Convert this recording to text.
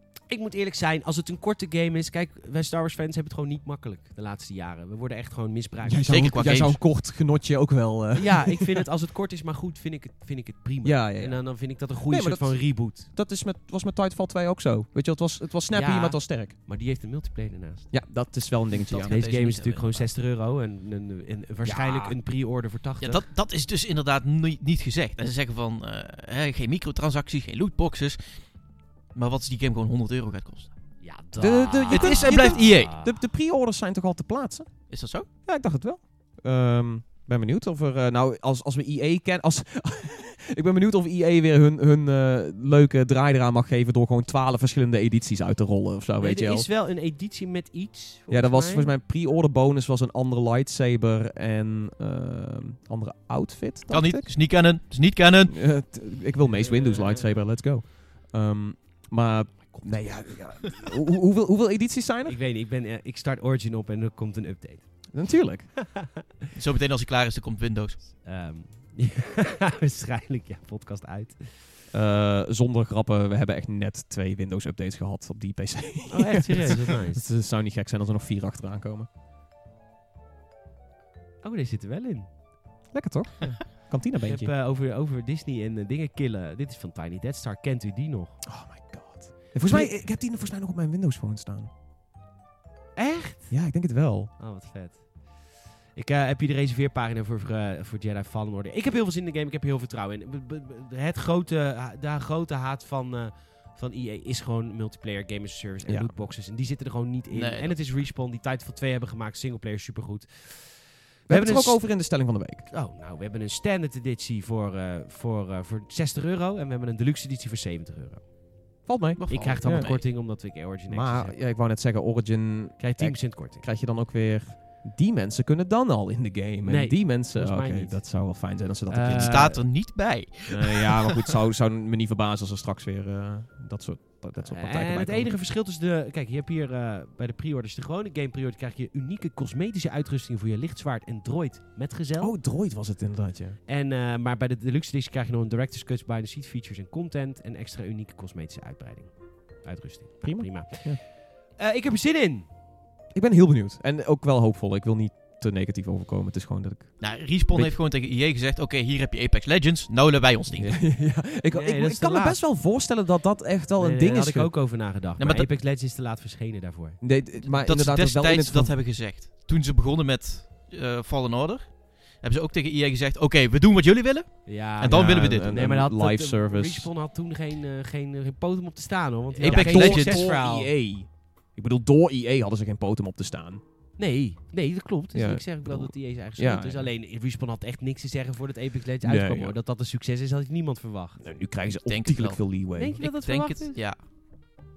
ik moet eerlijk zijn, als het een korte game is... Kijk, wij Star Wars fans hebben het gewoon niet makkelijk de laatste jaren. We worden echt gewoon misbruikt. Jij zou, Zeker een- qua jij zou games. een kort genotje ook wel... eh, Ja, ik vind het, als het kort is, maar goed, vind ik het, vind ik het prima. Ja, ja, ja. En dan, dan vind ik dat een goede Nee, maar soort van reboot. Dat is met, was met Titanfall 2 ook zo. Weet je, wel, het was, het was snappy, Ja. maar het was sterk. Maar die heeft een multiplayer ernaast. Ja, dat is wel een dingetje. Dat- ja. Deze deze game is niet natuurlijk gewoon 60 hebben, euro en, en, en waarschijnlijk Ja. een pre-order voor 80. Ja, dat, dat is dus inderdaad ni- niet gezegd. En ze zeggen van, eh, hè, geen microtransacties, geen lootboxes. Maar wat als die game gewoon 100 euro gaat kosten? Ja, de- je dat- kunt- Het is en je E blijft kunt- EA. De, Oh, de pre-orders zijn toch al te plaatsen? Is dat zo? Ja, ik dacht het wel. Ehm, ben benieuwd of er... eh, nou, als, als we EA kennen... Als, ik ben benieuwd of EA weer hun, hun eh, leuke draai eraan mag geven... door gewoon twaalf verschillende edities uit te rollen of zo, Nee, weet je er wel. is wel een editie met iets. Ja, dat was volgens mij een pre-order bonus was een andere lightsaber en ehm, andere outfit. Kan dacht niet. ik. Is niet canon. Is niet canon. Eh, t- ik wil Mace Windows lightsaber, let's go. Ehm, maar nee, ja, ja. Hoe- hoeveel, hoeveel edities zijn er? Ik weet niet, ik, ben, eh, ik start Origin op en er komt een update. Natuurlijk. Zometeen als hij klaar is, dan komt Windows. Ehm, waarschijnlijk, ja, podcast uit. Eh, zonder grappen, we hebben echt net twee Windows updates gehad op die PC. Oh, echt serieus? Wat nice. Het eh, zou niet gek zijn als er nog vier achteraan komen. Oh, deze zit er wel in. Lekker toch? Kantina Ik heb beentje. eh, over, over Disney en eh, dingen killen. Dit is van Tiny Dead Star. Kent u die nog? Oh my god. eh, Volgens mij, ik heb die volgens mij nog op mijn Windows phone staan. Echt? Ja, ik denk het wel. Oh, wat vet. Ik eh, heb hier de reserveerpagina voor, eh, voor Jedi Fallen Order. Ik heb heel veel zin in de game. Ik heb heel veel vertrouwen in. B- b- b- Het grote, de grote haat van, eh van EA is gewoon multiplayer, game as a service en Ja. lootboxes. En die zitten er gewoon niet in. Nee, en dat- het is Respawn die Titanfall 2 hebben gemaakt. Singleplayer supergoed. We, We hebben dus- het er een ook over in de stelling van de week. Oh, nou, we hebben een standard editie voor, eh, voor, eh, voor 60 euro. En we hebben een deluxe editie voor 70 euro. Valt mee. Ik krijg dan Ja. wat korting omdat ik Origin Access Maar heb. ja, ik wou net zeggen, Origin Ik krijg 10% korting. krijg je dan ook weer die mensen kunnen dan al in de game. En Nee, die mensen... Oké, volgens mij niet. dat zou wel fijn zijn als ze dat Eh, een Het keer- staat er niet bij. Nee, ja, maar goed, zou, zou me niet verbazen als er straks weer eh, dat soort, dat, dat soort praktijken Eh, En bij het komen. enige verschil tussen de... Kijk, je hebt hier eh, bij de pre-orders, de gewone game pre-order, krijg je unieke cosmetische uitrusting voor je lichtzwaard en droid metgezel. Oh, droid was het inderdaad, ja. En, eh, maar bij de deluxe edition krijg je nog een director's cut, behind the seat features en content en extra unieke cosmetische uitbreiding. Uitrusting. Nou, Prima. Prima. Ja. Eh, ik heb er zin in. Ik ben heel benieuwd. En ook wel hoopvol. Ik wil niet te negatief overkomen. Het is gewoon dat ik... Nou, Respawn Weet- heeft gewoon tegen EA gezegd... Oké, hier heb je Apex Legends. Nou willen wij ons niet. Ja, ik, Nee, ik, dat is ik te kan me laat. best wel voorstellen dat dat echt wel Nee, een nee, ding Eh, daar is. had ik ge- ook over nagedacht. maar maar dat- Apex Legends is te laat verschenen daarvoor. Nee, d- maar dat ze inderdaad, dat is wel in destijds het dat ver- hebben gezegd. Toen ze begonnen met eh, Fallen Order... hebben ze ook tegen EA gezegd... Oké, we doen wat jullie willen. Ja, En dan Ja, willen we dit en- doen. en- Nee, maar dat live dat- service. Respawn had toen geen, eh, geen, geen poten om op te staan hoor. Want die Ik hadden ben geen dol- succesverhaal. EA. Ik bedoel, door EA hadden ze geen poten om op te staan. Nee, nee, dat klopt. Dus Ja, ik zeg ook wel dat die zijn eigen Ja, schuld is. ja. Alleen Respawn had echt niks te zeggen voordat Apex Legends Nee, uitkwam. ja. hoor. Dat dat een succes is, had ik niemand verwacht. Nou, nu krijgen ze Ik denk het ontiegelijk veel leeway. Denk je dat Ik dat denk verwacht het, is? ja.